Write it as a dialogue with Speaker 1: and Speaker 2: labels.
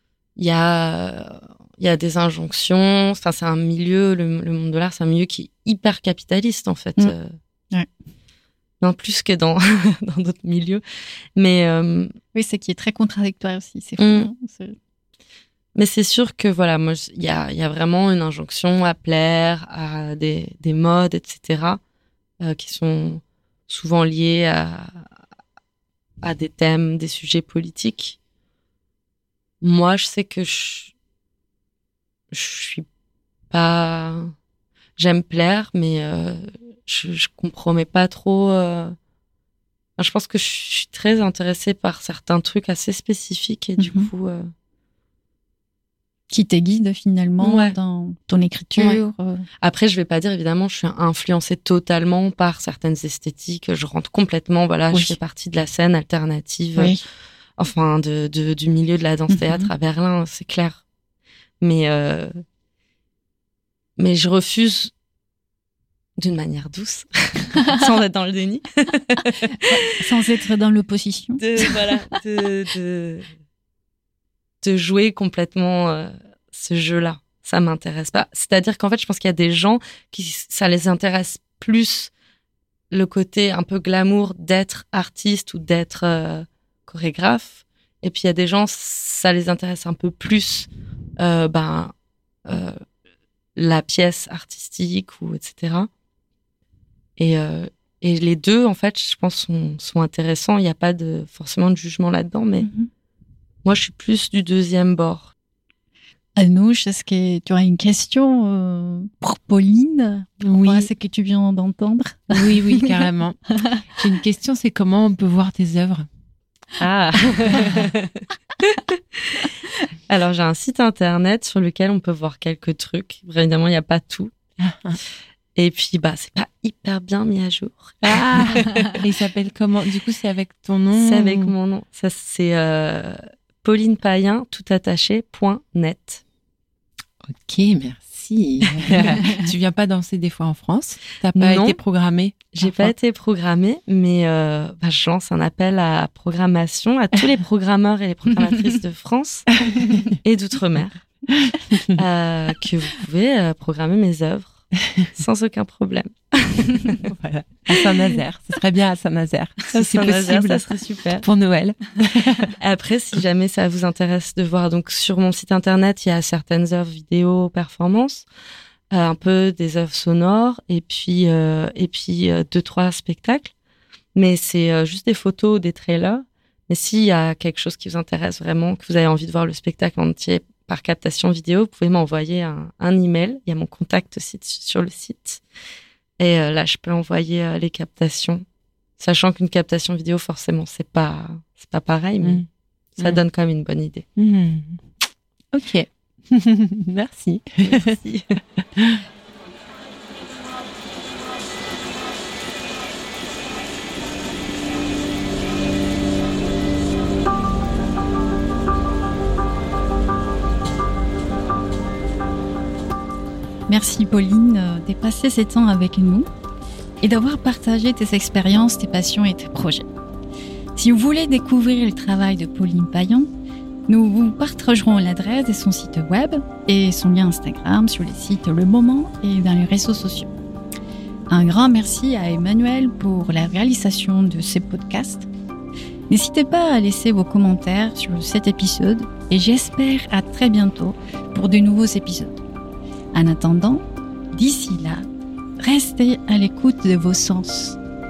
Speaker 1: il y a il y a des injonctions. Enfin, c'est un milieu, le, monde de l'art, c'est un milieu qui est hyper capitaliste en fait. Mm. Euh,
Speaker 2: ouais.
Speaker 1: Non plus que dans dans d'autres milieux. Mais euh,
Speaker 2: oui, c'est qui est très contradictoire aussi. C'est fou. Mm. Hein,
Speaker 1: mais c'est sûr que voilà, moi, il y a, y a vraiment une injonction à plaire, à des, des modes, etc. Euh, qui sont souvent liés à, à des thèmes, des sujets politiques. Moi, je sais que je, je suis pas. J'aime plaire, mais euh, je, je compromets pas trop. Euh... Je pense que je suis très intéressée par certains trucs assez spécifiques et du mhm. coup. Euh,
Speaker 2: qui te guide finalement dans ton écriture.
Speaker 1: Après, je vais pas dire évidemment, je suis influencée totalement par certaines esthétiques. Je rentre complètement, voilà, je fais partie de la scène alternative, enfin de, de, du milieu de la danse théâtre mhm. à Berlin, c'est clair. Mais euh, mais je refuse d'une manière douce, sans être dans le déni,
Speaker 2: sans être dans l'opposition.
Speaker 1: De voilà, de, de de jouer complètement euh, ce jeu-là. Ça m'intéresse pas. C'est-à-dire qu'en fait, je pense qu'il y a des gens qui ça les intéresse plus le côté un peu glamour d'être artiste ou d'être euh, chorégraphe. Et puis il y a des gens, ça les intéresse un peu plus, euh, ben, la pièce artistique ou etc. Et, et les deux, en fait, je pense, sont, intéressants. Il n'y a pas de forcément de jugement là-dedans, mais mm-hmm. Moi, je suis plus du deuxième bord.
Speaker 2: Anouche, est-ce que tu aurais une question euh, pour Pauline?
Speaker 3: Oui.
Speaker 2: C'est que tu viens d'entendre.
Speaker 3: Oui, oui, carrément. J'ai une question, c'est comment on peut voir tes œuvres?
Speaker 1: Ah Alors, j'ai un site internet sur lequel on peut voir quelques trucs. Évidemment, il n'y a pas tout. Et puis, bah, c'est pas hyper bien mis à jour.
Speaker 3: Ah Il s'appelle comment? Du coup, c'est avec ton nom
Speaker 1: C'est avec mon nom. Ça, c'est euh, Pauline Payen, tout attaché, point net.
Speaker 3: Ok, merci. tu viens pas danser des fois en France? T'as pas été programmée?
Speaker 1: J'ai pas été programmée, mais euh, bah, je lance un appel à programmation à tous les programmeurs et les programmatrices de France et d'outre-mer euh, que vous pouvez euh, programmer mes œuvres sans aucun problème.
Speaker 3: voilà. À Saint-Nazaire. Ce serait bien à Saint-Nazaire.
Speaker 1: Si c'est possible. Ça serait super.
Speaker 3: Pour Noël.
Speaker 1: Après, si jamais ça vous intéresse de voir, donc sur mon site internet, il y a certaines œuvres vidéo performance, euh, un peu des œuvres sonores, et puis, euh, et puis euh, deux, trois spectacles. Mais c'est juste des photos, des trailers. Mais s'il y a quelque chose qui vous intéresse vraiment, que vous avez envie de voir le spectacle entier, par captation vidéo, vous pouvez m'envoyer un, un, email. Il y a mon contact aussi sur le site. Et euh, là, je peux envoyer euh, les captations. Sachant qu'une captation vidéo, forcément, c'est pas, c'est pas pareil, mais mm. ça mm. donne quand même une bonne idée.
Speaker 3: Mm. Ok. Merci.
Speaker 1: Merci.
Speaker 2: Merci Pauline de passer ces temps avec nous et d'avoir partagé tes expériences, tes passions et tes projets. Si vous voulez découvrir le travail de Pauline Payan, nous vous partagerons l'adresse de son site web et son lien Instagram sur les sites Le Moment et dans les réseaux sociaux. Un grand merci à Emmanuel pour la réalisation de ces podcasts. N'hésitez pas à laisser vos commentaires sur cet épisode et j'espère à très bientôt pour de nouveaux épisodes. En attendant, d'ici là, restez à l'écoute de vos sens.